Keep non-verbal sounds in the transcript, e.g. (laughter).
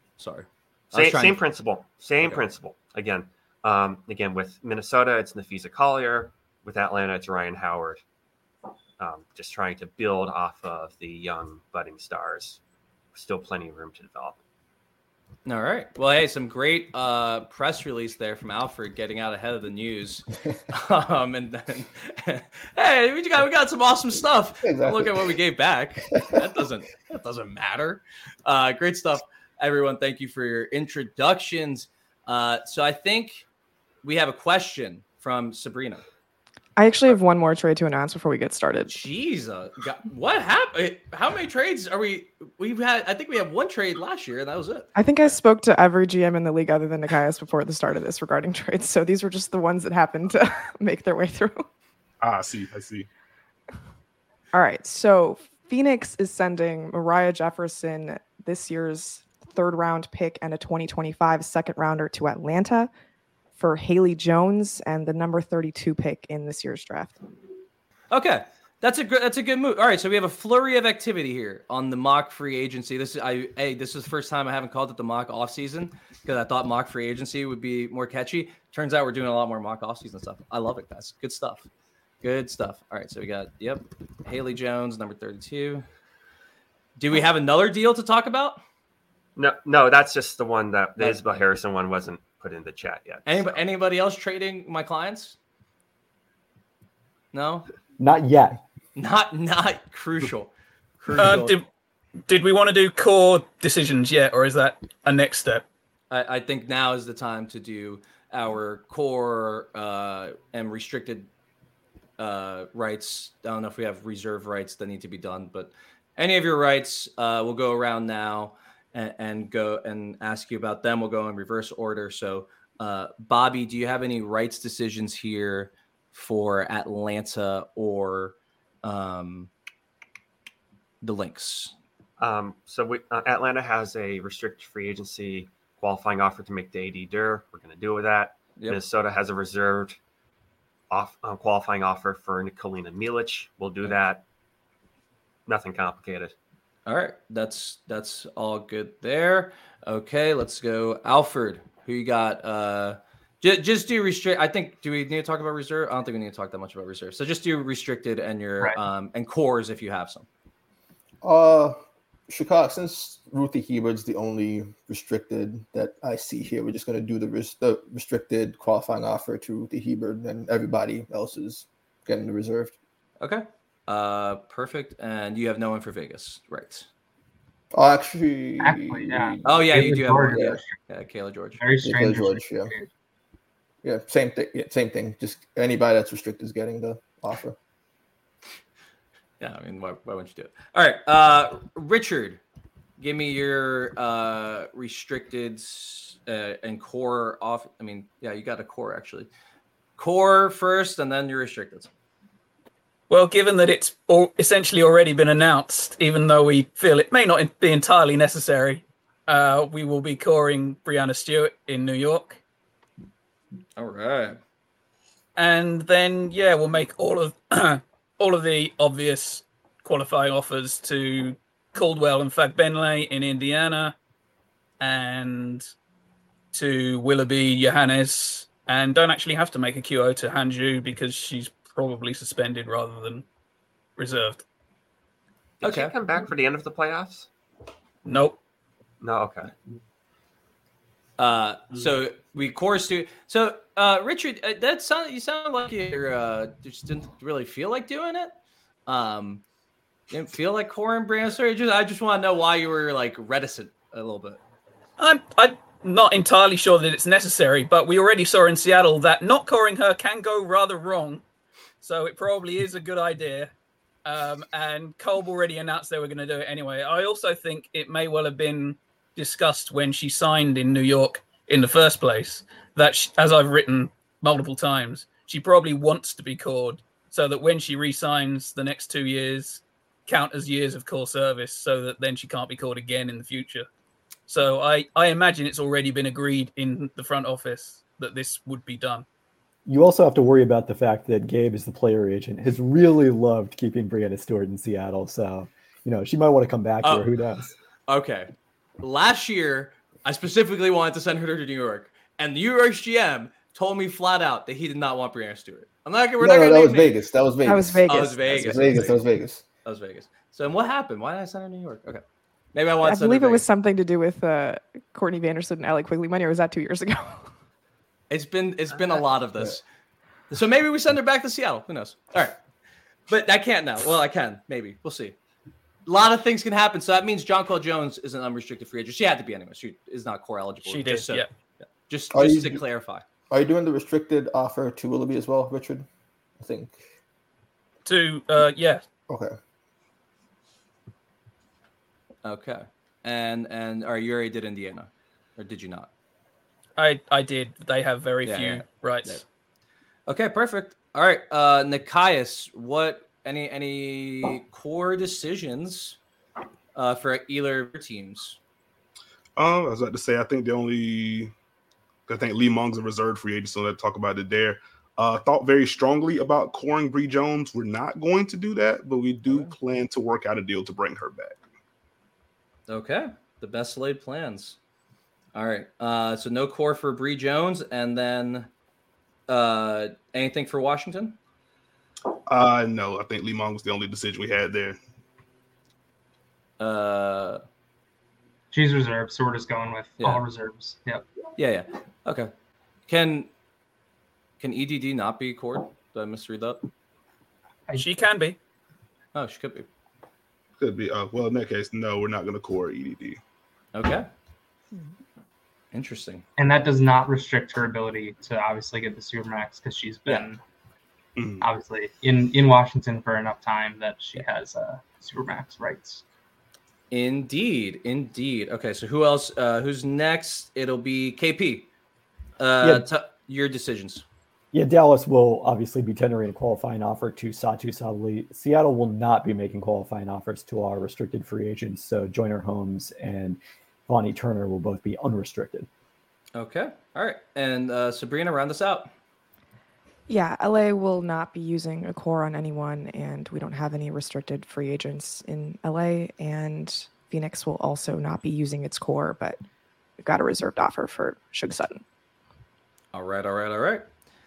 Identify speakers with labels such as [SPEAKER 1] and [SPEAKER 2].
[SPEAKER 1] Sorry.
[SPEAKER 2] Same, same to... principle. Same okay. principle. Again, um, again with Minnesota, it's Napheesa Collier. With Atlanta, it's Rhyne Howard. Um, just trying to build off of the young budding stars. Still plenty of room to develop.
[SPEAKER 1] All right. Well, hey, some great uh, press release there from Alfred getting out ahead of the news. (laughs) um, and then, (laughs) hey, we got we got some awesome stuff. Exactly. Look at what we gave back. That doesn't that doesn't matter. Uh, great stuff, everyone. Thank you for your introductions. Uh, so I think we have a question from Sabreena.
[SPEAKER 3] I actually have one more trade to announce before we get started.
[SPEAKER 1] Jesus, what happened? How many trades are we? We've had. I think we have one trade last year, and that was it.
[SPEAKER 3] I think I spoke to every GM in the league other than Nekias before the start of this regarding (laughs) trades. So these were just the ones that happened to (laughs) make their way through.
[SPEAKER 4] Ah, I see. I see.
[SPEAKER 3] All right. So Phoenix is sending Moriah Jefferson this year's third round pick and a 2025 second rounder to Atlanta for Haley Jones and the number 32 pick in this year's draft.
[SPEAKER 1] Okay. That's a good. That's a good move. All right, so we have a flurry of activity here on the mock free agency. This is I. Hey, this is the first time I haven't called it the mock off season because I thought mock free agency would be more catchy. Turns out we're doing a lot more mock off season stuff. I love it, guys. Good stuff. Good stuff. All right, so we got yep, Haley Jones, number thirty-two. Do we have another deal to talk about?
[SPEAKER 2] No, no, that's just the one that the Isabelle Harrison one wasn't put in the chat yet.
[SPEAKER 1] Anybody, so. anybody else trading my clients? No,
[SPEAKER 5] not yet.
[SPEAKER 1] Not not crucial. (laughs)
[SPEAKER 6] Crucial. Uh, did, did we want to do core decisions yet, or is that a next step?
[SPEAKER 1] I, I think now is the time to do our core uh, and restricted uh, rights. I don't know if we have reserve rights that need to be done, but any of your rights, uh, will go around now and, and, go and ask you about them. We'll go in reverse order. So, uh, Bobby, do you have any rights decisions here for Atlanta or um, the Lynx?
[SPEAKER 2] Um, so we, uh, Atlanta has a restricted free agency qualifying offer to make the AD Durr. We're going to do with that. Yep. Minnesota has a reserved off uh, qualifying offer for Nikolina Milic. We'll do that. Nothing complicated.
[SPEAKER 1] All right, that's that's all good there. Okay, let's go, Alfred. Who you got? Uh, just, just do restrict. I think. Do we need to talk about reserve? I don't think we need to talk that much about reserve. So just do restricted and your right. um and cores if you have some.
[SPEAKER 7] Uh, Chicago, since Ruthy Hebard's the only restricted that I see here, we're just going to do the, res- the restricted qualifying offer to Ruthy Hebard, and everybody else is getting the reserved.
[SPEAKER 1] Okay. Uh, perfect. And you have no one for Vegas, right?
[SPEAKER 7] Oh, actually,
[SPEAKER 8] Actually, yeah.
[SPEAKER 1] Oh yeah, you do have
[SPEAKER 8] George,
[SPEAKER 1] one. Yeah,
[SPEAKER 8] yeah.
[SPEAKER 1] yeah, Cayla George.
[SPEAKER 8] Very
[SPEAKER 7] Yeah,
[SPEAKER 8] strange.
[SPEAKER 7] George, yeah. Yeah, same thing. Yeah, same thing. Just anybody that's restricted is getting the offer.
[SPEAKER 1] Yeah, I mean, why, why wouldn't you do it? All right, uh, Richard, give me your uh, restricted uh, and core off. I mean, yeah, you got a core actually. Core first, and then your restricted.
[SPEAKER 6] Well, given that it's all essentially already been announced, even though we feel it may not be entirely necessary, uh, we will be coring Breanna Stewart in New York.
[SPEAKER 1] All right.
[SPEAKER 6] And then, yeah, we'll make all of (clears throat) all of the obvious qualifying offers to Caldwell and Fagbenle in Indiana, and to Willoughby Johannes, and don't actually have to make a QO to Hanju because she's probably suspended rather than reserved.
[SPEAKER 2] Did
[SPEAKER 1] Okay.
[SPEAKER 2] she come back for the end of the playoffs?
[SPEAKER 6] Nope.
[SPEAKER 2] No. Okay.
[SPEAKER 1] Uh, so we chorus to so uh, Richard, uh, that sound you sound like you're uh, just didn't really feel like doing it. Um, didn't feel like core and brand. Just I just want to know why you were like reticent a little bit.
[SPEAKER 6] I'm I'm not entirely sure that it's necessary, but we already saw in Seattle that not coring her can go rather wrong. So it probably is a good idea. Um, and Kolb already announced they were going to do it anyway. I also think it may well have been discussed when she signed in New York in the first place that, she, as I've written multiple times, she probably wants to be called so that when she resigns the next two years count as years of core service so that then she can't be called again in the future. So I, I imagine it's already been agreed in the front office that this would be done.
[SPEAKER 5] You also have to worry about the fact that Gabe is the player agent, has really loved keeping Breanna Stewart in Seattle. So, you know, she might want to come back
[SPEAKER 1] Oh.
[SPEAKER 5] here. Who knows?
[SPEAKER 1] Okay. Last year, I specifically wanted to send her to New York, and the New York GM told me flat out that he did not want Breanna Stewart. I'm not. We're
[SPEAKER 7] no,
[SPEAKER 1] not
[SPEAKER 7] no,
[SPEAKER 1] gonna
[SPEAKER 7] that was
[SPEAKER 1] names.
[SPEAKER 7] Vegas. That was Vegas.
[SPEAKER 3] That was Vegas.
[SPEAKER 1] Oh, was Vegas.
[SPEAKER 7] That was Vegas. That was Vegas.
[SPEAKER 1] That was Vegas. So, and what happened? Why did I send her to New York? Okay. Maybe I
[SPEAKER 3] want.
[SPEAKER 1] I to
[SPEAKER 3] believe
[SPEAKER 1] her
[SPEAKER 3] it was something to do with uh, Courtney Vandersloot and Allie Quigley money, or was that two years ago? (laughs)
[SPEAKER 1] It's been it's been a lot of this. So maybe we send her back to Seattle. Who knows? All right. But I can't now. Well, I can. Maybe. We'll see. A lot of things can happen. So that means Jonquel Jones is an unrestricted free agent. She had to be anyway. She is not core eligible.
[SPEAKER 6] She
[SPEAKER 1] just
[SPEAKER 6] did, yeah.
[SPEAKER 1] Just,
[SPEAKER 7] Are
[SPEAKER 1] just
[SPEAKER 7] you-
[SPEAKER 1] to clarify.
[SPEAKER 7] Are you doing the restricted offer to Willoughby as well, Richard? I think.
[SPEAKER 6] To uh, yeah,
[SPEAKER 7] Okay.
[SPEAKER 1] Okay. And and or you already did Indiana, or did you not?
[SPEAKER 6] I I did. They have very
[SPEAKER 1] Yeah,
[SPEAKER 6] few
[SPEAKER 1] yeah.
[SPEAKER 6] rights.
[SPEAKER 1] Okay, perfect. All right, uh Nekias, what any any core decisions uh for either teams?
[SPEAKER 4] Um, I was about to say, I think the only, I think Li Meng's a reserved free agent, so let's talk about it there. Uh, thought very strongly about coring Bree Jones. We're not going to do that, but we do plan to work out a deal to bring her back.
[SPEAKER 1] Okay, the best laid plans. All right, uh so no core for Bree Jones, and then uh anything for Washington?
[SPEAKER 4] Uh, no, I think Li Meng was the only decision we had there.
[SPEAKER 1] Uh
[SPEAKER 8] She's reserved, so we're just going with
[SPEAKER 1] Yeah.
[SPEAKER 8] all reserves. Yep.
[SPEAKER 1] yeah, yeah. Okay. Can can EDD not be core? Did I misread that?
[SPEAKER 6] She can be.
[SPEAKER 1] Oh, she could be.
[SPEAKER 4] Could be. Uh, well, in that case, no, we're not going to core EDD.
[SPEAKER 1] Okay. Interesting.
[SPEAKER 8] And that does not restrict her ability to obviously get the Supermax because she's been
[SPEAKER 4] Mhm.
[SPEAKER 8] obviously in in Washington for enough time that she has uh, Supermax rights.
[SPEAKER 1] Indeed, indeed. Okay, so who else? Uh, who's next? It'll be KP. Uh,
[SPEAKER 5] Yeah.
[SPEAKER 1] t- your decisions.
[SPEAKER 5] Yeah, Dallas will obviously be tendering a qualifying offer to Satou Sabally. Seattle will not be making qualifying offers to our restricted free agents. So Joyner Holmes and Bonnie Turner will both be unrestricted.
[SPEAKER 1] Okay. All right. And uh, Sabreena, round us out.
[SPEAKER 3] Yeah, LA will not be using a core on anyone, and we don't have any restricted free agents in LA. And Phoenix will also not be using its core, but we've got a reserved offer for Sug Sutton.
[SPEAKER 1] All right. All right. All right.